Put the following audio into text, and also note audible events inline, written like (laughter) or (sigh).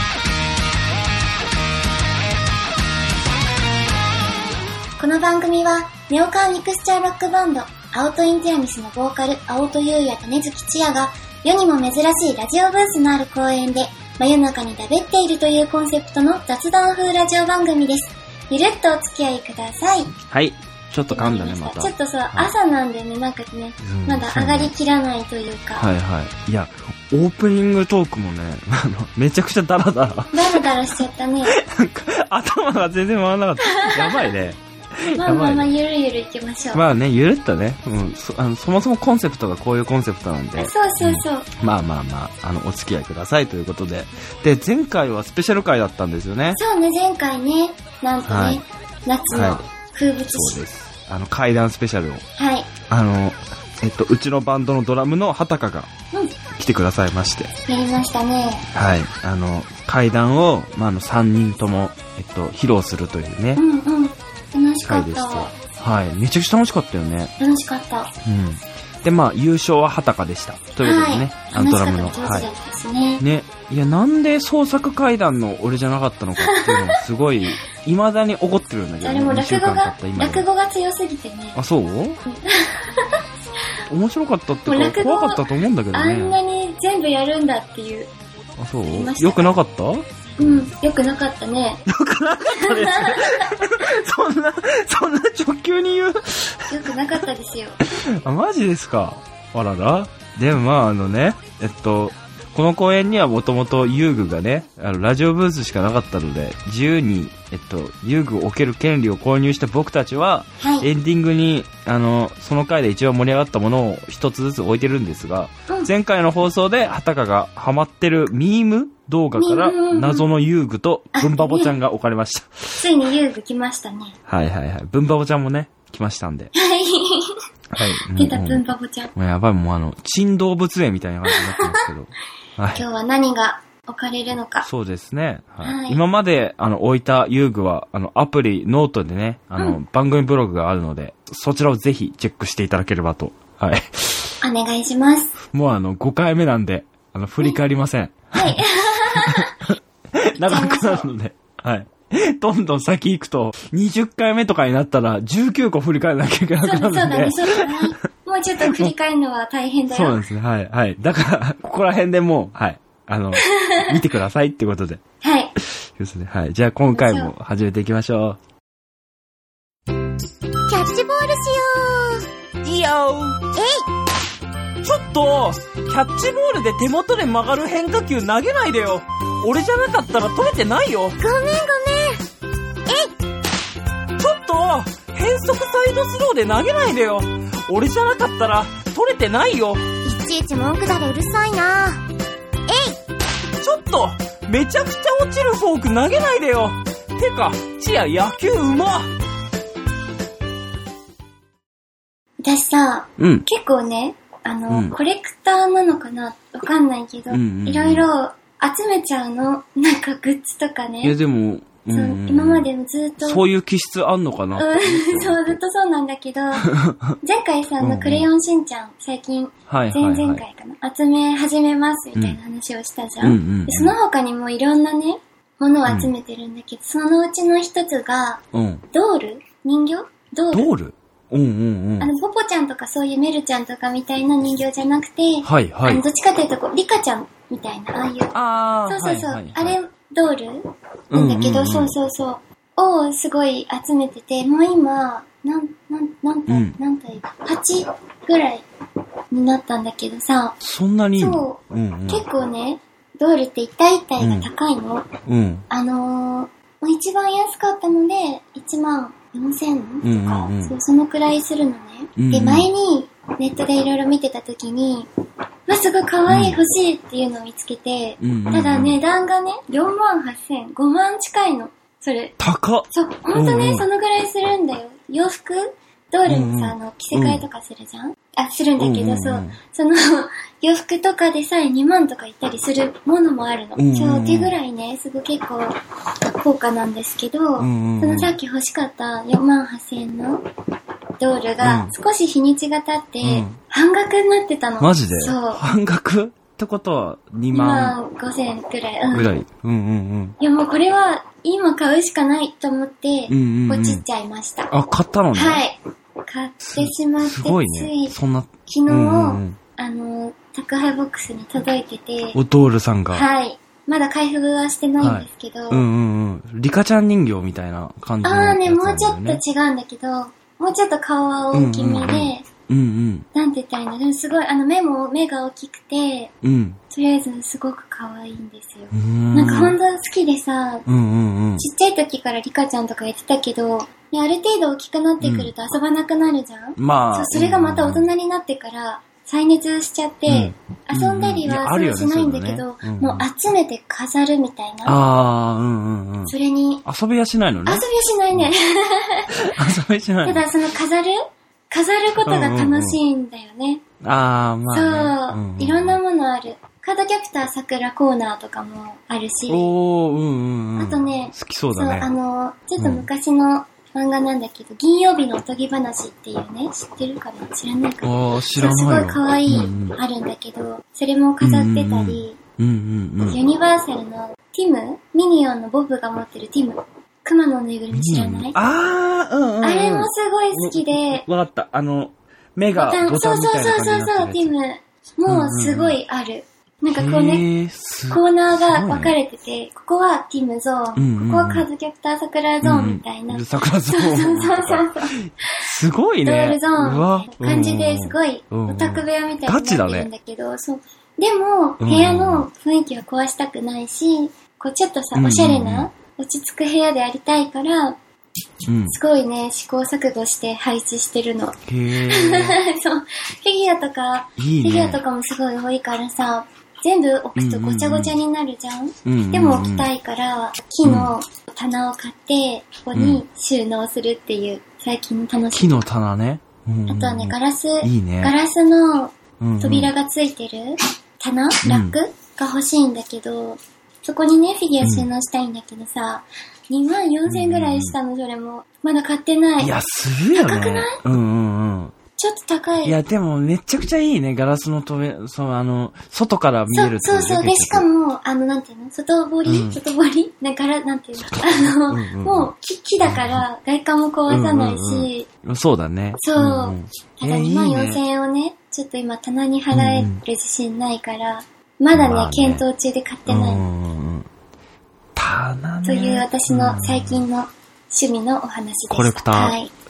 の番組は、ネオカーミクスチャーロックバンド、アオトインティアミスのボーカル、青戸優也と根月千也が、世にも珍しいラジオブースのある公演で、真夜中にだべっているというコンセプトの雑談風ラジオ番組です。ゆるっとお付き合いください。はい。ちょっと噛んだね、また。ちょっとそう、はい朝なんでね、なんかね、うんまだ上がりきらないというか、はいはい。いや、オープニングトークもね、 (laughs) あの、めちゃくちゃダラダラ。 (laughs) ダラダラしちゃったね。頭が全然回らなか (laughs) った。やばいね。まあまあまやばあ、いゆるゆるいきましょう。まあね、ゆるったね。うん。そあのそもそもコンセプトがこういうコンセプトなんで。そうそうそう。まあまあまあ、あの、お付き合いくださいということで。で、前回はスペシャル回だったんですよね。そうね、前回ね、なんとね、はい夏はいの風物詩。そうです。あの、階段スペシャルを。はい。あの、えっと、うちのバンドのドラムの畑香がうん、来てくださいまして。やりましたね。はい。あの、階段を、まあ、あの、3人とも、えっと、披露するというねう、んうん。楽しか回っでしたてわ。。はい。めちゃくちゃ楽しかったよね。楽しかった。うん。で、まあ、優勝は畑香でした。ということでね、はい、あの、ドラムの。話し方がは上手だい。ったですね。ね。いや、なんで創作階段の俺じゃなかったのかっていうのは、すご (laughs) い、未だに怒ってるんだけど、あれも二落週語間経がった、今でも落語が強すぎてね。あ、そう (laughs) 面白かったってもういう落か、語怖かったと思うんだけどあんなね。に全部やるんだっていう。あ、そうりましたよくなか (laughs) ったうん、よくなかったね。そんな、そんな直球に言うよくなかったですよ。あ、マジですか。あらら。でもまああのね、えっと、この公演にはもともと遊具がね、あの、ラジオブースしかなかったので、自由に、えっと、遊具を置ける権利を購入した僕たちは、は (laughs) い。エンディングに、あの、その回で一番盛り上がったものを一つずつ置いてるんですが、うん前回の放送で、畑香がハマってるミーム動画かミームうら、んうん謎の遊具と、ブンバボちゃんが置かれました。ついに遊具来ましたね。 (laughs) はいはいはい。ブンバボちゃんもね、来ましたんで。はい。はい。出たうんうんプンパコちゃん。もうやばい、もうあの、珍動物園みたいな感じになってます (laughs) けど。は今い。日は何が置かれるのか。そうですね。はい。はい今まで、あの、置いた遊具は、あの、アプリ、ノートでね、あの、う番組ブログがあるので、そちらをぜひチェックしていただければと。はい。お願いします。もうあの、5回目なんで、あの、振り返りません。はい。 (laughs) 長くなるので。はい。どんどん先行くと、20回目とかになったら、19個振り返らなきゃいけなそうくだなそうだるんね、で。そうだね。もうちょっと振り返るのは大変だそうなんよ。ですね。はい。はい。だから、ここら辺でもう、はい。あの、見てくださいってことで。はい。ですね。はい。じゃあ今回も始めていきましょう。キャッチボールしよいいよえいちょっとキャッチボールで手元で曲がる変化球投げないでよ俺じゃなかったら取れてないようごめんごめんちょっと変速サイドスローで投げないでよ俺じゃなかったら取れてないよいちいち文句だれうるさいなちょっとめちゃくちゃ落ちるフォーク投げないでよてか、チア野球うま私さ、うん。結構ね、あの、うんコレクターなのかなわかんないけど、うんうんうんいろいろ集めちゃうの。なんかグッズとかね。でも、そう今までもずっと、そういう気質あんのかなうん、そう、ずっとそうなんだ (laughs) けど、前回さ、あうんうの、んクレヨンしんちゃん、最近、はい前々回かな、集め始めますみたいな話をしたじゃん。うんうんうんでその他にもいろんなね、ものを集めてるんだけど、そのうちの一つが、うん。ドール人形ドールドールうんうんうんあ。の、ポポちゃんとかそういうメルちゃんとかみたいな人形じゃなくて、はいはあのいど。っちかというとこう、リカちゃんみたいな、ああいう。あそうそうそう。はいはいあはいれ、ドールなんだけど、うんうんうんそうそうそう。をすごい集めてて、もう今、なん、なん、なんう体、んなん体 ?8 ぐらいになったんだけどさ、そんなにいいのそうんうん。結構ね、ドールって一体一体が高いの。うん。あのー、一番安かったので、1万4000うんとか、うんうんそうそのくらいするのね。うんうんで、前にネットでいろいろ見てた時に、まあ、すごい可愛い、うん欲しいっていうのを見つけて、うんうんうんただ値段がね、4万8000、5万近いの。それ。高っそう、ほんとね、うんうんそのぐらいするんだよ。洋服ドールもさ、うんうんあの、着せ替えとかするじゃん、あ、するんだけど、うんうんうんそう。その、洋服とかでさえ2万とかいったりするものもあるの。うんうんうん今日手ぐらいね、すごい結構高価なんですけど、うんうんそのさっき欲しかった4万8000円のドールがうん少し日にちが経ってうん半額になってたの。マジでそう。半額ってことは2 2万万5千くらい。うんぐらい。うんうんうん。いやもうこれは今買うしかないと思って、うんうんうんポチっちゃいました。あ、買ったのね。はい。買ってしまって、すごいつね。い昨そんな、日、うんうんうんあの、宅配ボックスに届いてて、おドールさんが。はい。まだ開封はしてないんですけど、うんうんうん。リカちゃん人形みたいな感じのあやあつね、なんもだうよちょっと違うんだけど、もうちょっと顔は大きめで、うんうんうんなんて言ったらいいんだろう。すごい、あの目も、目が大きくて、うん。うん。とりあえずすごく可愛いんですよう。ん。なんか本当好きでさ、うんうんうん。ちっちゃい時からリカちゃんとか言ってたけど、ねある程度大きくなってくると遊ばなくなるじゃん、まあ。そうそれがまた大人になってから、再熱しちゃって、うん遊んだりはそうしないんだけいやど、あるよねそういうのねうんもう集めて飾るみたいな。ああ、うんうんうん。それに、遊びはしないの遊びねは。しないね。遊びはしないの。ただその飾る飾ることが楽しいんだよね。ああ、まあ、ね。そう、いろんなものある。カードキャプター桜コーナーとかもあるし、おー、うんうんうん。あとね好きそうそう、だあね。の、ちょっと昔の漫画なんだけど、銀曜日のおとぎ話っていうね、知ってるかな知らないかなおー、知らないそうわすごい可愛い、うんあるんだけど、それも飾ってたり、うんうんうんうん。ユニバーサルのティムミニオンのボブが持ってるティム。熊のぬいぐるみ知らない、ああ、うんうんうん。あれもすごい好きで、わかった。あの、目がボタそうンみそうたいなそう感じにそうなってるやそう、ティム。もうすごいある。なんつ。かこうね、へーすコーナーすがごいね分かれてて、ここはティムゾーン、うんうんうんここはカードキャプター桜ゾーンみたいな。うんうん桜ゾそうそうーン。そうそう。すごいドね。ールゾうーンわみたいな感じですごいうんうんオタク部屋みたいになってガチだるんだねけど、そう。でも、部屋の雰囲気は壊したくないし、こうちょっとさ、おしゃれな、落ち着く部屋でありたいから、うん。すごいね、試行錯誤して配置してるの。 (laughs) へそう。フィギュアとか、え。いい (laughs) フね。ィギュアとかもすごい多いからさ、全部置くとごちゃごちゃになるじゃうん、んうんうんでも置きたいから、木の棚を買って、ここに収納するっていう、最近の楽し木み。の棚ね。うんうんうんあとはね、ガラス、いいねガラスのうんうん扉がついてる棚、ラックが欲しいんだけど、そこにね、フィギュア収納したいんだけどさ、2万4千ぐらいしたの、それも。まだ買ってない。いや、するよね。高くないうんうんうん。ちょっと高い。いや、でも、めちゃくちゃいいね。ガラスの扉、その、あの、外から見そえるうってそうそう。で、しかも、も、あの、なんていうの外堀、うん外堀なんから、なんていうの (laughs) あの、うんうんうんもう木、木だから、外観も壊さないし、うんうんそうだね。そうんんただえ2万いいね4000円をね、ちょっと今棚に払える自信ないから、まだね、まあね検討中で買ってない。うんうんうん。棚ね。という私の最うん近の趣味のお話でした。コレクターはい。